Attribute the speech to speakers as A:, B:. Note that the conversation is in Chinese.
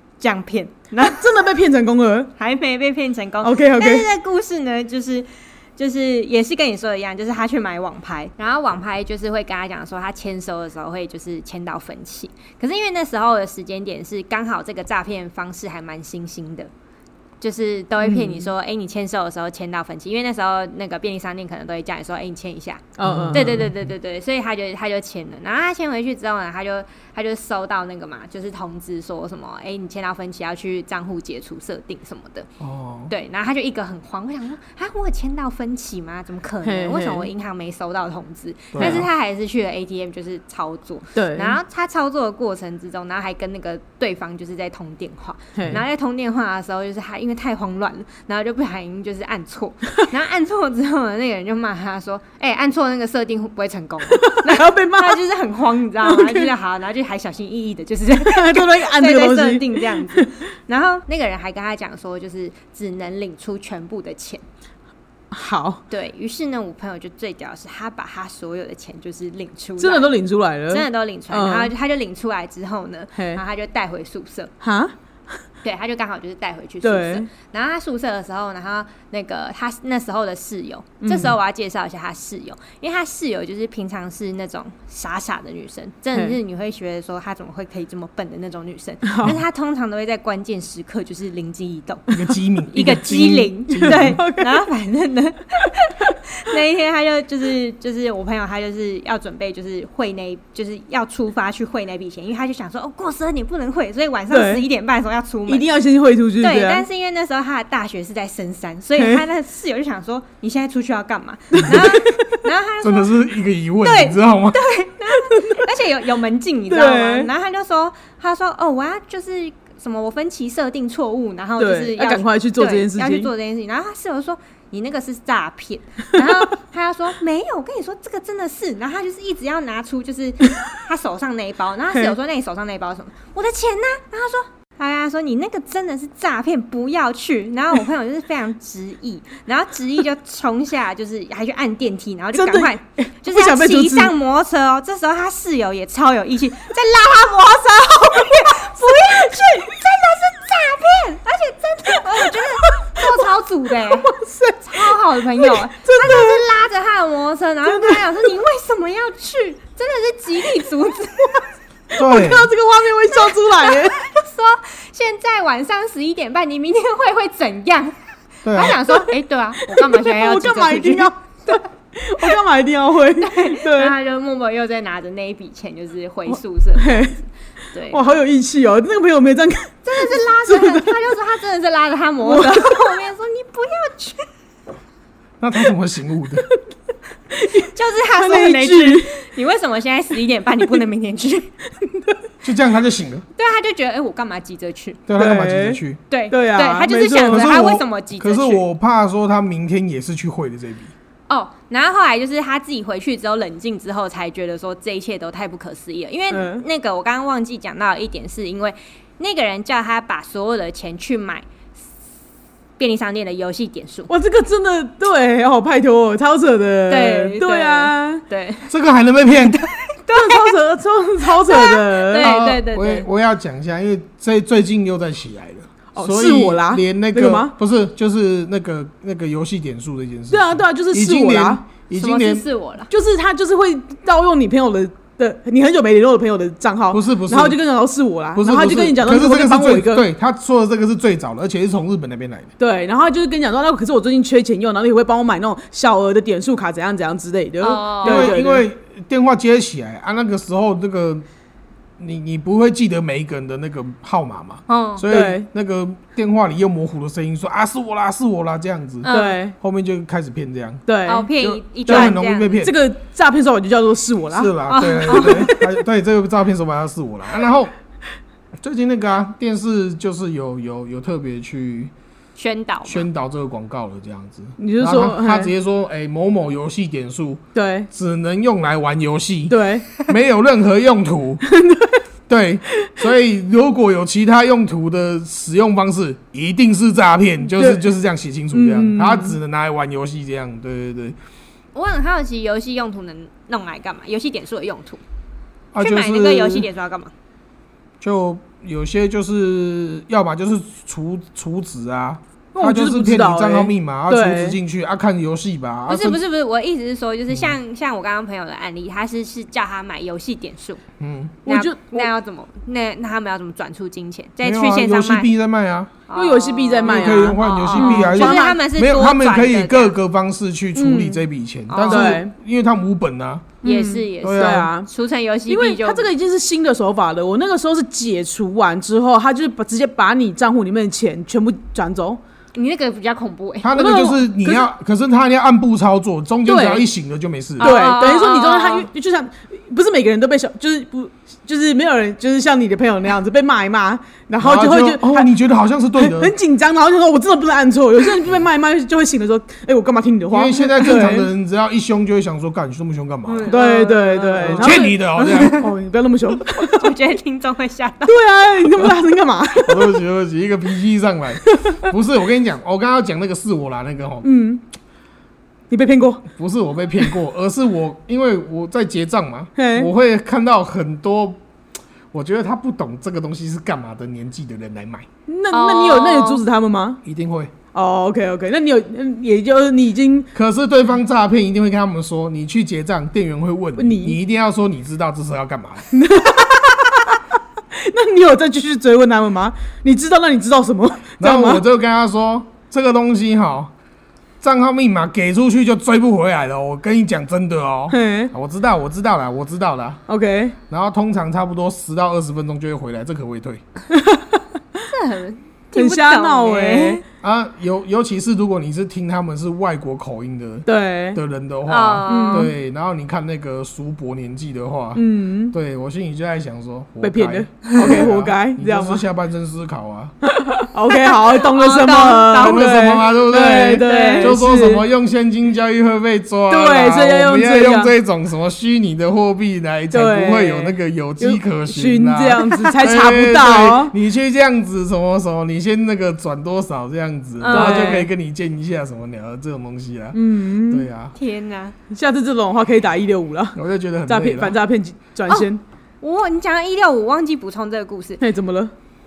A: 这样骗，那
B: 真的被骗成功了
A: 还没被骗成功。
B: ，OK
A: 但是
B: OK，
A: 这故事呢，就是就是也是跟你说的一样，就是他去买网拍，然后网拍就是会跟他讲说，他签收的时候会就是签到分期，可是因为那时候的时间点是刚好这个诈骗方式还蛮新兴的。就是都会骗你说，
B: 嗯
A: 哎、你签售的时候签到分期，因为那时候那个便利商店可能都会叫你说，哎、你签一下。
B: 嗯嗯，
A: 对对对对对对，所以他就他就签了，然后他签回去之后呢，他就他就收到那个嘛，就是通知说什么，哎、你签到分期要去账户解除设定什么的。
C: 哦，
A: 对，然后他就一个很慌，我想说啊，我有签到分期吗？怎么可能？
B: 嘿嘿
A: 为什么我银行没收到通知？
C: 对啊
A: 但是他还是去了 ATM 就是操作，
B: 对，
A: 然后他操作的过程之中，然后还跟那个对方就是在通电话，
B: 嘿
A: 然后在通电话的时候，就是他因为太慌乱了，然后就不小心就是按错，然后按错之后呢，那个人就骂他说：“哎、按错那个设定会不会成功？”啊
B: 还要被骂，
A: 他就是很慌，你知道 吗？他就是好，然后就还小心翼翼的，就是在
B: 对对， 按这
A: 对
B: 个
A: 对
B: 东
A: 设
B: 西，
A: 定这样子。然后那个人还跟他讲说，就是只能领出全部的钱。
B: 好，
A: 对于是呢，我朋友就最屌的是，他把他所有的钱就是领出 来，
B: 真的都领出来了，
A: 真的都领出来，
B: 嗯
A: 然后他就领出来之后呢，
B: 嘿
A: 然后他就带回宿舍，
B: 哈，
A: 对，他就刚好就是带回去宿舍
B: 对。，
A: 然后他宿舍的时候，然后那个他那时候的室友，
B: 嗯
A: 这时候我要介绍一下他室友，因为他室友就是平常是那种傻傻的女生，真的是你会觉得说她怎么会可以这么笨的那种女生，
B: 哦
A: 但是她通常都会在关键时刻就是灵机一动。
C: 一个机敏，
A: 一个机
C: 敏，
A: 灵， 对，然后反正呢，那一天他就就是就是我朋友他就是要准备就是汇那一就是要出发去汇那笔钱，因为他就想说哦过十二点不能汇，所以晚上
B: 对
A: 十一点半的时候要出门，
B: 一定要先汇出去，
A: 对，
B: 啊
A: 但，是因为那时候他的大学是在深山，所以
B: 嘿
A: 他的室友就想说：“你现在出去要干嘛？”然 后，然后他就
C: 真的
A: 说，
C: 是一个疑问，
A: 对
C: 你知道吗？
A: 而且有有门禁，你知道吗
B: 对？
A: 然后他就说：“他说哦，我要就是什么，我分歧设定错误，然后就是
B: 对，
A: 要
B: 要
A: 去
B: 赶快去做这
A: 对
B: 件事
A: 要去
B: 情，
A: 做这件事情。”然后他室友说。你那个是诈骗，然后他就说没有，我跟你说这个真的是，然后他就是一直要拿 出就是他手上那一包，然后他室友说那你手上那一包是什么？我的钱呢、然后他说他跟他说：“你那个真的是诈骗，不要去。”然后我朋友就是非常执意，然后执意就冲下，就是还去按电梯，然后就赶快就是
B: 不
A: 要
B: 想被阻
A: 骑
B: 止
A: 上摩托车哦。这时候他室友也超有义气，在 拉他摩托车后面，不要去，真的是诈骗，而且真的，我觉得做超组的、欸， 超好的朋友，他就是拉着他的摩托车，然后跟他讲说：“你为什么要去？”真的是极力阻止。
C: 对
B: 看，到这个画面会笑出来耶，
A: 就说现在晚上十一点半，你明天会会怎样？
C: 对啊
A: 他，想说，哎、对啊，我干嘛现 在要
B: 我
A: 急着
B: 干嘛
A: 出
B: 一定
A: 去？
B: 要？对，我干嘛一定要 会？
A: 然后
B: 对，
A: 他就默默又在拿着那一笔钱，就是回宿舍。
B: 嘿
A: 对，
B: 哇，好有义气哦！那个朋友没这样看，
A: 真的是拉着他，他就说他真的是拉着他摩托车后面说你不要去，
C: 那他怎么醒悟的？
A: 就是他说的
B: 那
A: 那
B: 一
A: 句，
B: 句，
A: 你为什么现在十一点半，你不能明天去？
C: 就这样他就醒了，
A: 对，他就觉得，哎、我干嘛急着去？
C: 对啊，他干嘛急着去？
A: 对
B: 对啊
A: 对 他就是
B: 没错
A: 想着
C: 可是
A: 他
C: 我
A: 为什么急着
C: 可
A: 去。
C: 是我怕说他明天也是去会的这一笔，
A: 哦，然后后来就是他自己回去之后冷静之后，才觉得说这一切都太不可思议了。因为
B: 嗯
A: 那个我刚刚忘记讲到的一点，是因为那个人叫他把所有的钱去买便利商店的游戏点数。
B: 哇，这个真的对哦，拜托，超扯的，
A: 对
B: 对啊，
A: 对
C: 这个还能 被骗？
B: 真的超扯，超超扯的，
A: 对对对
C: 我也
A: 对，
C: 我也要讲一下，因为最最近又在起来了。
B: 哦
C: 所
B: 是
C: 以
B: 我啦
C: 连那
B: 那个吗？
C: 不是，就是那个那个游戏点数的一件事。
B: 对啊，对啊，就是
C: 已
B: 是
C: 经
B: 我啦
C: 连。已
A: 什
C: 经
A: 么
C: 连
A: 是是我了？
B: 就是他就是会盗用你朋友的的你很久没联络的朋友的账号，
C: 不是不是，
B: 然后就跟你讲说是我啦，
C: 不是，
B: 啊然后他
C: 不
B: 就是跟你讲说
C: 可是
B: 你可不
C: 这个
B: 可以
C: 是
B: 帮我
C: 最
B: 一个
C: 对他说的这个是最早的，而且是从日本那边来的。
B: 对，然后他就是跟你讲说，那可是我最近缺钱用，然后你会帮我买那种小额的点数卡，怎样怎样之类的。
A: 哦
B: 对
C: 因为
B: 对
C: 因
B: 对
C: 为电话接起来啊，那个时候那个你你不会记得每一个人的那个号码嘛，
A: 嗯，
C: 所以
B: 哦对
C: 那个电话里又模糊的声音说啊是我啦是我啦这样子，
A: 嗯
B: 对
C: 后面就开始骗这样，
B: 对
A: 哦，骗
C: 就
A: 一一
C: 就
A: 段
C: 很
A: 这
C: 容易
A: 样
C: 被，骗
B: 这。个诈骗手法就叫做是我啦。哦
C: 是啦，对对对， 啊对这个照片手法是我啦。啊然后最近那个啊电视就是有有有特别去
A: 宣导嘛，
C: 宣导这个广告了这样子，
B: 你就
C: 然后
B: 说
C: 他他
B: 嘿
C: 直接说哎某某游戏点数
B: 对
C: 只能用来玩游戏，
B: 对
C: 没有任何 用途。对，所以如果有其他用途的使用方式，一定是诈骗，就是
B: 对
C: 就是这样写清楚这样，
B: 嗯
C: 他只能拿来玩游戏这样。对对对，
A: 我很好奇游戏用途能弄来干嘛？游戏点数的用途，
C: 啊，
A: 去
C: 就
A: 买那个游戏
C: 是
A: 点数要干嘛？
C: 就有些就是要么就是储储值啊，
B: 那
C: 他
B: 我
C: 就
B: 就是
C: 是
B: 不
C: 骗
B: 知
C: 你
B: 道
C: 账号
B: 欸
C: 密码，啊，储
B: 对
C: 值进去啊，看游戏吧。啊
A: 不
C: 嗯
A: 是
C: 甚
A: 不是不是，我的意思是说，就是像像我刚刚朋友的案例，他是是叫他买游戏点数，
C: 嗯，
B: 我
A: 那
B: 就
A: 那要怎么那那他们要怎么转出金钱？在
C: 没有
A: 去
C: 啊
A: 线
C: 游
A: 上
C: 戏
A: 卖，
C: 币在卖啊，
B: 因为游戏币在卖
C: 哦你
B: 啊
C: 可以换游戏币啊，
B: 哦
A: 就
B: 哦装
A: 是他们是
C: 没有，
A: 多
C: 他们可
A: 转
C: 以
A: 的
C: 各个方式去处理
B: 嗯
C: 这笔钱，
A: 哦
C: 但是
B: 对
C: 因为他们无本啊，
A: 也是也
C: 对
A: 是，
B: 对啊。
A: 储成游戏
B: 因为
A: 币就
B: 他这个已经是新的手法了，我那个时候是解除完之后，他就是把直接把你账户里面的钱全部转走，
A: 你那个比较恐怖哎，
C: 他那个就是你要，可是他要按步操作，中间只要一醒了就没事。
A: 哦
B: 对，
A: 哦
B: 等于说你中
A: 哦
B: 间他
A: 哦
B: 因为就像不是每个人都被小，就是不就是没有人就是像你的朋友那样子被骂一骂，然后就会就
C: 哦，你觉得好像是对
B: 很
C: 的，
B: 很紧张，然后就说我真的不能按错，有些人就被骂一骂就会醒了说，哎，我干嘛听你的
C: 因
B: 话？
C: 为现在正常的
B: 对
C: 人只要一凶就会想说，干你这么凶干嘛？
A: 嗯
B: 对对对，
A: 嗯
B: 然后
C: 呃欠你的哦，这 样。
B: 哦，你不要那么凶。对
A: 我觉得听众会吓 到，
B: 啊，你那么大声干嘛？
C: 对不起，对不起，一个脾气 上来。不是，我跟你讲，我刚刚讲那个是我啦，那个吼，哦
B: 嗯，你被骗过？
C: 不是我被骗过，而是我因为我在结账嘛，
B: 嘿
C: 我会看到很多。我觉得他不懂这个东西是干嘛的年纪的人来买，
B: 那
A: 哦
B: 那你有那你有阻止他们吗？
C: 一定会。
B: 哦，OK OK，那你有，嗯也就是你已经
C: 可是对方诈骗一定会跟他们说，你去结账，店员会问你，
B: 你
C: 你一定要说你知道这是要干嘛。
B: 那你有再继续追问他们吗？你知道，那你知道什么？这
C: 然
B: 样
C: 后我
B: 吗？
C: 就跟他说，这个东西哈，账号密码给出去就追不回来了。我跟你讲真的 哦、
B: 嘿
C: 啊我知道，我知道啦，我知道啦。
B: ，OK，
C: 然后通常差不多十到二十分钟就会回来，这可不可以退
A: 这很
B: 很瞎闹
A: 哎、
B: 哎，
C: 啊？尤尤其是如果你是听他们是外国口音的
B: 对，
C: 的人的话，
A: 哦
C: 对，然后你看那个叔伯年纪的话，
B: 嗯，
C: 对我心里就在想说，活
B: 被骗了
C: 该对啊
B: ，OK，活 该
C: 你
B: 这样
C: 就是
B: 吗
C: 下半身思考 啊，
B: ，OK，好， 懂了什么？
A: 哦
C: 懂了什么啊嘛，对不
B: 啊对对，
C: 就说
B: 是
C: 什么用现金交易会被抓啦，
B: 对所以要用
C: 我们要
B: 这样
C: 用这种什么虚拟的货币来，才
B: 对
C: 不会有那个有迹可
B: 寻
C: 啊。
B: 这 样子才
C: 对
B: 查不到哦。
C: 对你去这样子什么什么，你先那个转多少这样子，
A: 嗯
C: 然后就可以跟你见一下什么鸟这种东西啦。
B: 嗯，
C: 对啊，
A: 天哪！
B: 下次这种的话可以打一六五了，
C: 我就觉得很
B: 诈
C: 累
B: 骗
C: 了哦
B: 反诈骗转先。
A: 我你讲到一六五，忘记补充这个故事，
B: 哎，怎么了？